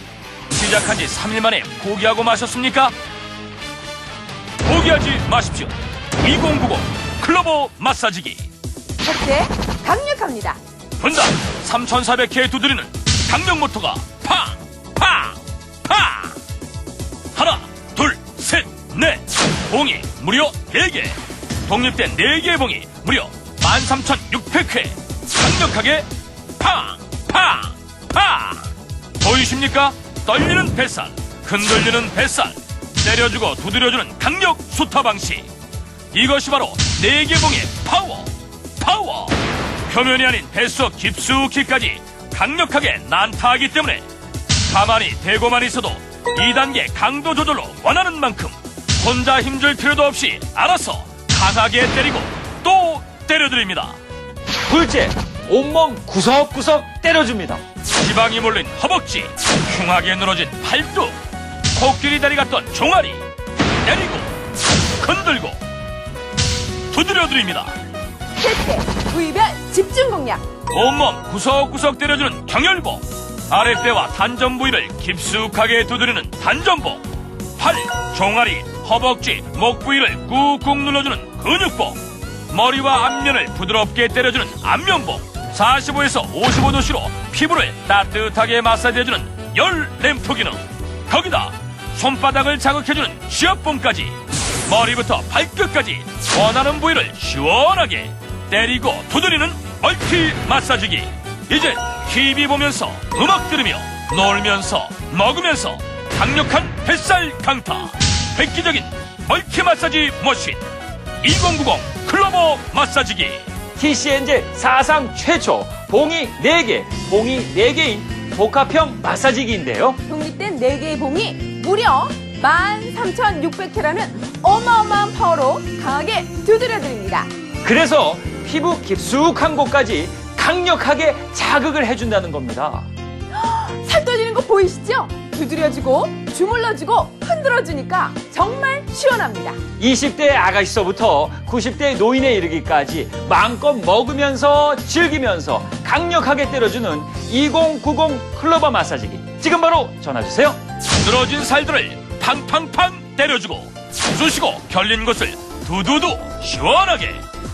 시작한 지 3일 만에 포기하고 마셨습니까? 포기하지 마십시오 2090 클로버 마사지기 첫째, 강력합니다. 분당 3,400회 두드리는 강력 모터가 봉이 무려 4개! 독립된 4개의 봉이 무려 13,600회! 강력하게 팡! 팡! 팡! 보이십니까? 떨리는 뱃살, 흔들리는 뱃살, 때려주고 두드려주는 강력 수타 방식. 이것이 바로 4개 봉의 파워! 파워! 표면이 아닌 뱃속 깊숙이까지 강력하게 난타하기 때문에 가만히 대고만 있어도 2단계 강도 조절로 원하는 만큼 혼자 힘줄 필요도 없이 알아서 강하게 때리고 또 때려드립니다. 둘째, 온몸 구석구석 때려줍니다. 지방이 몰린 허벅지, 흉하게 늘어진 팔뚝, 코끼리 다리 같던 종아리, 내리고, 흔들고, 두드려드립니다. 셋째, 부위별 집중 공략. 온몸 구석구석 때려주는 경혈봉 아랫배와 단전 부위를 깊숙하게 두드리는 단전봉 팔, 종아리, 허벅지, 목 부위를 꾹꾹 눌러주는 근육봉 머리와 앞면을 부드럽게 때려주는 안면봉 45에서 55도씨로 피부를 따뜻하게 마사지해주는 열 램프 기능. 거기다 손바닥을 자극해주는 지압봉까지. 머리부터 발끝까지 원하는 부위를 시원하게 때리고 두드리는 멀티 마사지기. 이제 TV 보면서 음악 들으며 놀면서 먹으면서 강력한 뱃살 강타 획기적인 멀티 마사지 머신 2090 클로버 마사지기 TCNJ 사상 최초 봉이 4개, 봉이 4개인 복합형 마사지기인데요. 독립된 4개의 봉이 무려 13,600회라는 어마어마한 파워로 강하게 두드려드립니다. 그래서 피부 깊숙한 곳까지 강력하게 자극을 해준다는 겁니다. 살 떨리는 거 보이시죠? 두드려주고 주물러주고 흔들어주니까 정말 시원합니다. 20대 아가씨서부터 90대 노인에 이르기까지 마음껏 먹으면서 즐기면서 강력하게 때려주는 2090 클로버 마사지기. 지금 바로 전화주세요. 늘어진 살들을 팡팡팡 때려주고 쑤시고 결린 곳을 두두두 시원하게